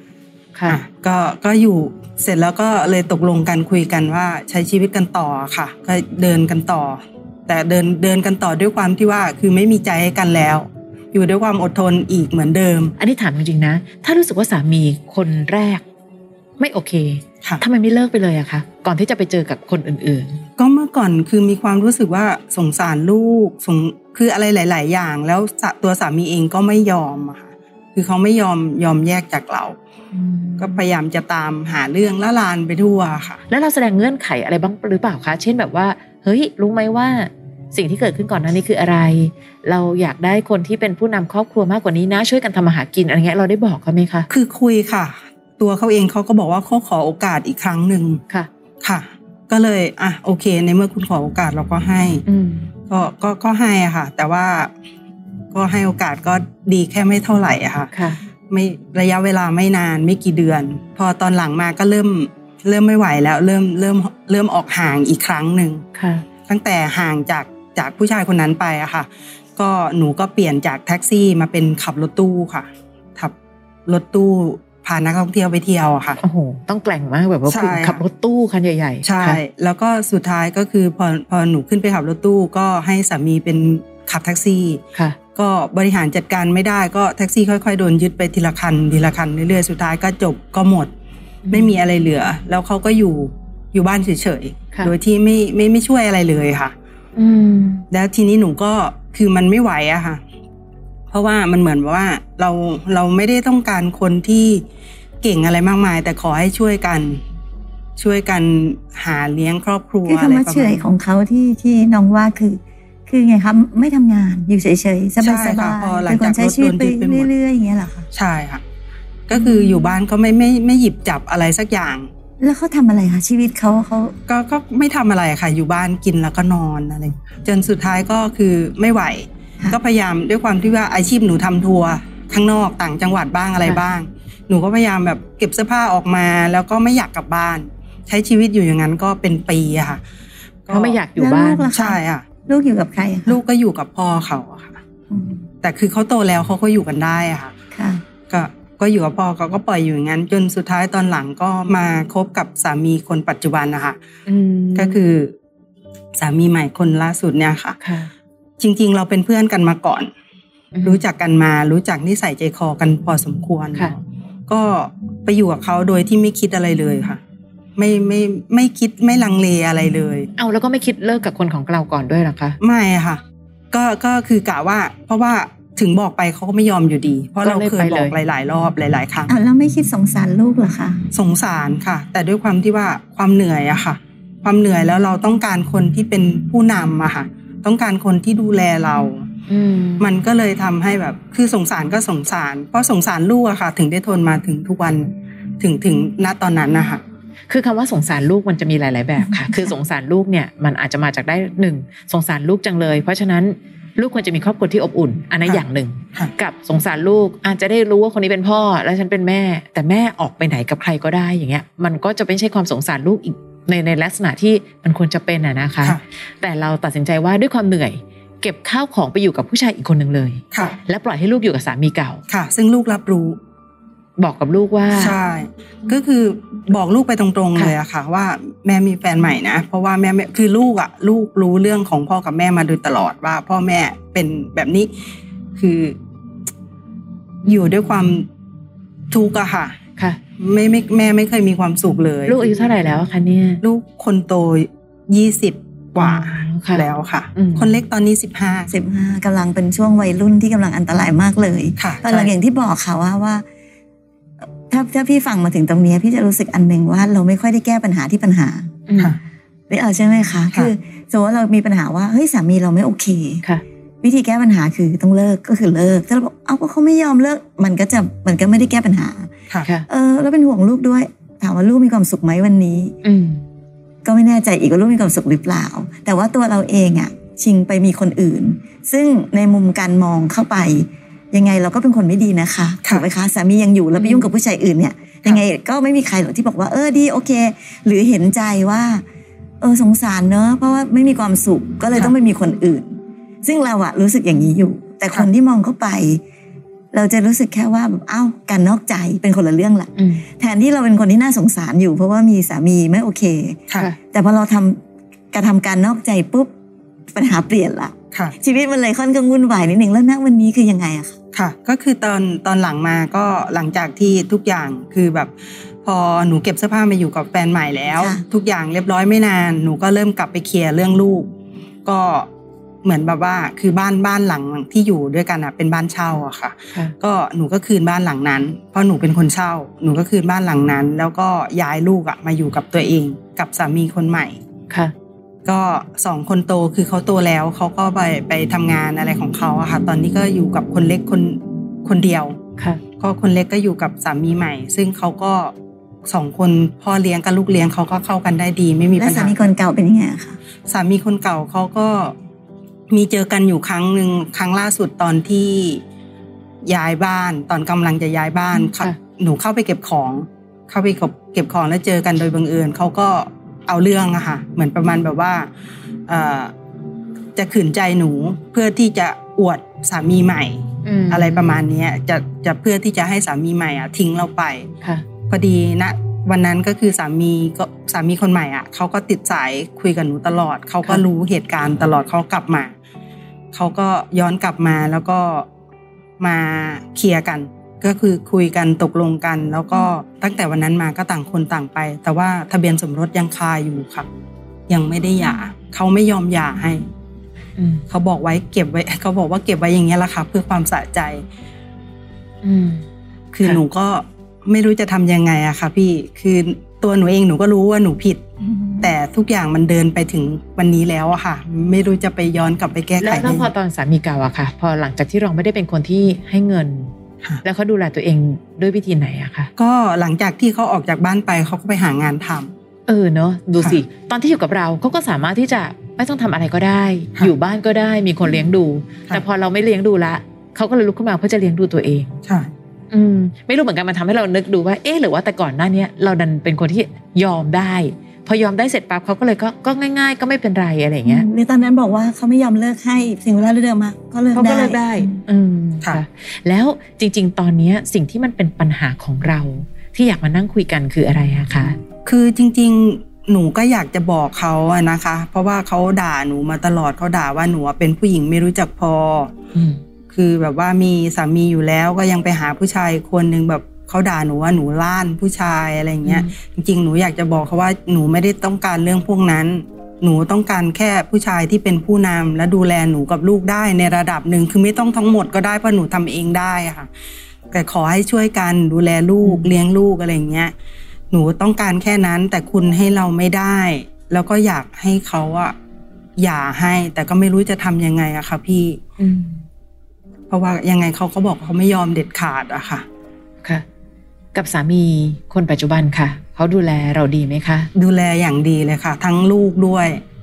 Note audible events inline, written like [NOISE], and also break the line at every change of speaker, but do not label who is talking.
ค่ะ
อ่ะก็ก็อยู่เสร็จแล้วก็เลยตกลงกันคุยกันว่าใช้ชีวิตกันต่อค่ะ ก็เดินกันต่อ แต่เดินเดินกันต่อด้วยความที่ว่าคือไม่มีใจให้กันแล้ว อยู่ด้วยความอดทนอีกเหมือนเดิม
อันนี้ถามจริงๆนะ ถ้ารู้สึกว่าสามีคนแรก ไม่โอเค
ค่ะ
ทำไมไม่เลิกไปเลยอะคะ ก่อนที่จะไปเจอกับคนอื่น
ก็เมื่อก่อนคือมีความรู้สึกว่าสงสารลูกสงคืออะไรหลาย ๆ อย่าง แล้วสะตัวสามีเองก็ไม่ยอมอะค่ะคือเขาไม่ยอมยอมแยกจากเรา
ๆอืม
ก็พยายามจะตามหาเรื่องละลานไปทั่วค่ะ
แล้วเราแสดงเงื่อนไขอะไรบ้างหรือเปล่าคะ เช่นแบบว่า เฮ้ย รู้ไหมว่า สิ่งที่เกิดขึ้นก่อนหน้านี้คืออะไร เราอยากได้คนที่เป็นผู้นำครอบครัวมากกว่านี้นะ ช่วยกันทำมาหากินอะไรเงี้ย เราได้บอกเขาไหมคะ
คือคุยค่ะ ตัวเขาเองเขาก็บอกว่าเขาขอโอกาสอีกครั้งหนึ่ง
ค่ะ
ค่ะ ก็เลยอ่ะโอเค ในเมื่อคุณขอโอกาสเราก็ให้
อืม
ก็ก็ก็ให้อะค่ะ แต่ว่าก็ให้โอกาสก็ดีแค่ไม่เท่าไหร่อะค่ะ
ค่ะ
ไม่ระยะเวลาไม่นานไม่กี่เดือน พอตอนหลังมาก็เริ่มเริ่มไม่ไหวแล้ว เริ่มเริ่มเริ่มออกห่างอีกครั้งหนึ่ง
ค่ะ
ตั้งแต่ห่างจากจากผู้ชายคนนั้นไปอะค่ะ ก็หนูก็เปลี่ยนจากแท็กซี่มาเป็นขับรถตู้ค่ะขับรถตู้พานักท่องเที่ยวไปเที่ยวอะค่ะ
โอ้โห ต้องแกร่งมากแบบว่า
ใช่
คุณ
ค่ะ
ขับรถตู้คันใหญ่ๆ
ใช่
ค่ะ
แล้วก็สุดท้ายก็คือพอพอหนูขึ้นไปขับรถตู้ก็ให้สามีเป็นขับแท็กซี่
ค่ะ
ก็บริหารจัดการไม่ได้ก็แท็กซี่ค่อยๆโดนยึดไปทีละคันทีละคันเรื่อยๆสุดท้ายก็จบก็หมด ไม่มีอะไรเหลือ แล้วเขาก็อยู่อยู่บ้านเฉย
ค่ะ
ๆโดยที่ไม่ไม่ไม่ช่วยอะไรเลยค่ะ
อืม
แล้วทีนี้หนูก็คือมันไม่ไหวอะค่ะ เพราะว่ามันเหมือนว่าเราเราไม่ได้ต้องการคนที่เก่งอะไรมากมาย แต่ขอให้ช่วยกัน ช่วยกันหาเลี้ยงครอบครัว
คือ
อะไร
คำว่า
ประ
เฉื่
มา
อ
ณ
ยของเขาที่ที่น้องว่าคือ คือไงคะไม่ทำงานอยู่เฉยๆสบายสบายเป็นคนใช้ชีวิตไปเรื่อยๆอย่างเงี้ยเหรอคะ
ใช่ค่ะ ก็คืออยู่บ้านก็ไม่ไม่ไม่หยิบจับอะไรสักอย่าง
แล้วเขาทำอะไรคะชีวิตเขาเขา
ก็ก็ไม่ทำอะไรค่ะ อยู่บ้านกินแล้วก็นอนอะไรจนสุดท้ายก็คือไม่ไหว
ค่ะ
ก็พยายามด้วยความที่ว่าอาชีพหนูทำทัวร์ข้างนอกต่างจังหวัดบ้างอะไร
ค่ะ
บ้าง หนูก็พยายามแบบเก็บเสื้อผ้าออกมา แล้วก็ไม่อยากกลับบ้าน ใช้ชีวิตอยู่อย่างนั้นก็เป็นปีอะค่ะ
เพราะไม่อยากอยู่บ้าน
แล้วลูกล่ะ
ใช่อะ
ลูกอยู่กับใครอะคะ
ลูกก็อยู่กับพ่อเขาอะค่ะ
อืม
แต่คือเขาโตแล้วเขาก็อยู่กันได้อะค่ะ
ค่ะ
ก็ก็อยู่กับพ่อเขาก็ปล่อยอยู่อย่างนั้น จนสุดท้ายตอนหลังก็มาคบกับสามีคนปัจจุบันนะคะ
อืม
ก็คือสามีใหม่คนล่าสุดเนี่ยค่ะ
ค่ะ
จริง ๆ เราเป็นเพื่อนกันมาก่อน
อืม
รู้จักกันมารู้จักนิสัยใจคอกันพอสมควร
ค่ะ
ก็ไปอยู่กับเขาโดยที่ไม่คิดอะไรเลยค่ะ ไม่ไม่ไม่คิดไม่ลังเลอะไรเลย
เอาแล้วก็ไม่คิดเลิกกับคนของเราก่อนด้วยเหรอคะ
ไม่ค่ะ ก็ก็คือกะว่า เพราะว่าถึงบอกไปเขาก็ไม่ยอมอยู่ดี เพราะเราเคยบอกหลาย ๆ รอบหลาย ๆ ครั้ง
อ่ะแล้วไม่คิดสงสารลูกเหรอคะ
สงสารค่ะ แต่ด้วยความที่ว่าความเหนื่อยอะค่ะ ความเหนื่อยแล้วเราต้องการคนที่เป็นผู้นำอะค่ะ ต้องการคนที่ดูแลเรา
อืม
มันก็เลยทำให้แบบคือสงสารก็สงสาร เพราะสงสารลูกอะค่ะ ถึงได้ทนมาถึงทุกวันถึงถึงณตอนนั้นนะคะ
คือคำว่าสงสารลูกมันจะมีหลาย ๆ แบบ
[LAUGHS]
ค่ะ คือสงสารลูกเนี่ยมันอาจจะมาจากได้หนึ่งสงสารลูกจังเลย เพราะฉะนั้นลูกควรจะมีครอบครัวที่อบอุ่น อันนั้นอย่างหนึ่ง
ค่ะ
กับสงสารลูกอาจจะได้รู้ว่าคนนี้เป็นพ่อ และฉันเป็นแม่ แต่แม่ออกไปไหนกับใครก็ได้อย่างเงี้ย มันก็จะไม่ใช่ความสงสารลูกอีกในในลักษณะที่มันควรจะเป็นอะนะคะ
ค่ะ
แต่เราตัดสินใจว่าด้วยความเหนื่อย เก็บข้าวของไปอยู่กับผู้ชายอีกคนหนึ่งเลย
ค่ะ
และปล่อยให้ลูกอยู่กับสามีเก่า
ค่ะ ซึ่งลูกรับรู้
บอกกับลูกว่า
ใช่ ก็คือบอกลูกไปตรงๆเลยอะค่ะ ว่าแม่มีแฟนใหม่นะ เพราะว่าแม่ไม่คือลูกอะลูกรู้เรื่องของพ่อกับแม่มาโดยตลอดว่า พ่อแม่เป็นแบบนี้คือ อยู่ด้วยความทุกข์อะค่ะ
ค่ะ
ไม่ไม่แม่ไม่เคยมีความสุขเลย
ลูกอายุเท่าไหร่แล้วอะคะเนี่ย
ลูกคนโตยี่สิบกว่า
อ๋อค่ะ
แล้วค่ะ
อืม
คนเล็กตอนนี้สิบห้า
สิบห้ากำลังเป็นช่วงวัยรุ่นที่กำลังอันตรายมากเลย
ค่ะ
กำลังอย่างที่บอกค่ะว่าว่าเอ่อถ้าถ้าพี่ฟังมาถึงตรงเนี้ยพี่จะรู้สึกอันหนึ่งว่าเราไม่ค่อยได้แก้ปัญหาที่ปัญหา
อืม
ค่ะ
หรือเอาใช่ไหมคะ
ค่ะ
คือสมมติว่าเรามีปัญหาว่าเฮ้ยสามีเราไม่โอเค
ค่ะ
วิธีแก้ปัญหาคือต้องเลิกก็คือเลิกถ้าเราบอกเอาก็เขาไม่ยอมเลิกมันก็จะมันก็ไม่ได้แก้ปัญหา
ค่ะ
ค่ะ
เออแล้วเป็นห่วงลูกด้วย ถามว่าลูกมีความสุขไหมวันนี้
อืม
ก็ไม่แน่ใจอีกว่าลูกมีความสุขหรือเปล่า แต่ว่าตัวเราเองอะชิงไปมีคนอื่น ซึ่งในมุมการมองเข้าไป ยังไงเราก็เป็นคนไม่ดีนะคะ
ค่ะ
ถูกไหมคะสามียังอยู่แล้วไป
อืม
ยุ่งกับผู้ชายอื่นเนี่ย ยังไงก็ไม่มีใครหรอกที่บอกว่าเออดีโอเค หรือเห็นใจว่า เออสงสารเนอะเพราะว่าไม่มีความสุขก็เลย
ค่ะ
ต้องไปมีคนอื่น ซึ่งเราอะรู้สึกอย่างนี้อยู่ แต่คน
ค่ะ
ที่มองเข้าไป เราจะรู้สึกแค่ว่าแบบเอ้าการนอกใจเป็นคนละเรื่องละ
อืม
แทนที่เราเป็นคนที่น่าสงสารอยู่ เพราะว่ามีสามีไม่โอเค
ค่ะ
แต่พอเราทำการทำการนอกใจปุ๊บปัญหาเปลี่ยนละ
ค่ะ
ชีวิตมันเลยค่อนข้างวุ่นวายนิดหนึ่งแล้วณวันนี้คือยังไงอะคะ
ค่ะก็คือตอนตอนหลังมาก็หลังจากที่ทุกอย่างคือแบบ พอหนูเก็บเสื้อผ้ามาอยู่กับแฟนใหม่แล้ว ทุกอย่างเรียบร้อยไม่นานหนูก็เริ่มกลับไปเคลียร์เรื่องลูก ก็เหมือนแบบว่าคือบ้านบ้านหลังที่อยู่ด้วยกันอ่ะเป็นบ้านเช่าอะค่ะ
ค่ะ
ก็หนูก็คืนบ้านหลังนั้น เพราะหนูเป็นคนเช่า หนูก็คืนบ้านหลังนั้น แล้วก็ย้ายลูกอะมาอยู่กับตัวเอง กับสามีคนใหม่
ค่ะ
ก็สองคนโตคือเขาโตแล้วเขาก็ไปไปทำงานอะไรของเขาอะค่ะตอนนี้ก็อยู่กับคนเล็กคนคนเดียว
ค่ะ
ก็คนเล็กก็อยู่กับสามีใหม่ ซึ่งเขาก็สองคนพ่อเลี้ยงกับลูกเลี้ยงเขาก็เข้ากันได้ดี ไม่มี
และ
ปัญ
สา
หา
มีคนเก่าเป็นยังไงอะคะ
สามีคนเก่าเขาก็มีเจอกันอยู่ครั้งหนึ่งครั้งล่าสุดตอนที่ย้ายบ้าน ตอนกำลังจะย้ายบ้าน
ค่ะ
เขาหนูเข้าไปเก็บของ เข้าไปเก็บของแล้วเจอกันโดยบังเอิญเขาก็เอาเรื่องอะค่ะ เหมือนประมาณแบบว่าเอ่อจะขืนใจหนูเพื่อที่จะอวดสามีใหม่
ม
อะไรประมาณเนี้ยจะจะเพื่อที่จะให้สามีใหม่อ่ะทิ้งเราไป
ค่ะ
พอดีนะวันนั้นก็คือสามีก็สามีคนใหม่อ่ะเขาก็ติดสายคุยกับหนูตลอดเขาก็
ค่ะ
รู้เหตุการณ์ตลอดเขากลับมาเขาก็ย้อนกลับมาแล้วก็มาเคลียร์กัน ก็คือคุยกันตกลงกัน แล้วก็ตั้งแต่วันนั้นมาก็ต่างคนต่างไป แต่ว่าทะเบียนสมรสยังคาอยู่ค่ะ ยังไม่ได้หย่าเขาไม่ยอมหย่าให้
อืม
เขาบอกไว้เก็บไว้เขาบอกว่าเก็บไว้อย่างเงี้ยแหละค่ะเพื่อความสะใจ
อืม
คือ
ค่ะ
หนูก็ไม่รู้จะทำยังไงอะค่ะพี่คือตัวหนูเองหนูก็รู้ว่าหนูผิด แต่ทุกอย่างมันเดินไปถึงวันนี้แล้วอะค่ะ ไม่รู้จะไปย้อนกลับไปแก้
แล้ว
ไข
แล้ว
ได้
พอตอนสามีเก่าอะค่ะ พอหลังจากที่เราไม่ได้เป็นคนที่ให้เงิน
ค่ะ
แล้วเขาดูแลตัวเองด้วยวิธีไหนอะคะ
ก็หลังจากที่เขาออกจากบ้านไปเขาก็ไปหางานทำ
เออเนอะดูสิ ตอนที่อยู่กับเราเขาก็สามารถที่จะ ไม่ต้องทำอะไรก็ได้ อยู่บ้านก็ได้มีคนเลี้ยงดู
ค่ะ
แต่พอเราไม่เลี้ยงดูละเขาก็เลยลุกขึ้นมาเพื่อจะเลี้ยงดูตัวเอง
ใช่
อืมไม่รู้เหมือนกันมันทำให้เรานึกดูว่าเอ๊ะหรือว่าแต่ก่อนหน้าเนี้ยเราดันเป็นคนที่ยอมได้ พอยอมได้เสร็จปั๊บเขาก็เลยก็ก็ง่าย ๆ ก็ไม่เป็นไรอะไรอย่างเงี้ย
หรือตอนนั้นบอกว่าเขาไม่ยอมเลิกให้สิ่งเวลาเดิมมา ก็เลิก
เขา
ได้
ก็เลยได้อืมค่ะแล้วจริง ๆ ตอนเนี้ยสิ่งที่มันเป็นปัญหาของเรา ที่อยากมานั่งคุยกันคืออะไรอะคะ
คือจริงๆหนูก็อยากจะบอกเขาอะนะคะ เพราะว่าเขาด่าหนูมาตลอดเขาด่าว่าหนูอะเป็นผู้หญิงไม่รู้จักพอ
อืม
คือแบบว่ามีสามีอยู่แล้วก็ยังไปหาผู้ชายคนหนึ่งแบบเขาด่าหนูว่าหนูล่านผู้ชายอะไรอย่างเงี้ย จริงๆ หนูอยากจะบอกเขาว่าหนูไม่ได้ต้องการเรื่องพวกนั้น หนูต้องการแค่ผู้ชายที่เป็นผู้นำและดูแลหนูกับลูกได้ในระดับหนึ่งคือไม่ต้องทั้งหมดก็ได้เพราะหนูทำเองได้อะค่ะ แต่ขอให้ช่วยกันดูแลลูก
อืม
เลี้ยงลูกอะไรอย่างเงี้ย หนูต้องการแค่นั้นแต่คุณให้เราไม่ได้ แล้วก็อยากให้เขาอะอย่าให้ แต่ก็ไม่รู้จะทำยังไงอะค่ะพี่
อืม
เพราะว่ายังไงเขาก็บอกเขาไม่ยอมเด็ดขาดอะค่ะ
ค่ะ กับสามีคนปัจจุบันค่ะ เขาดูแลเราดีไหมคะ
ดูแลอย่างดีเลยค่ะ ทั้งลูกด้วย
อ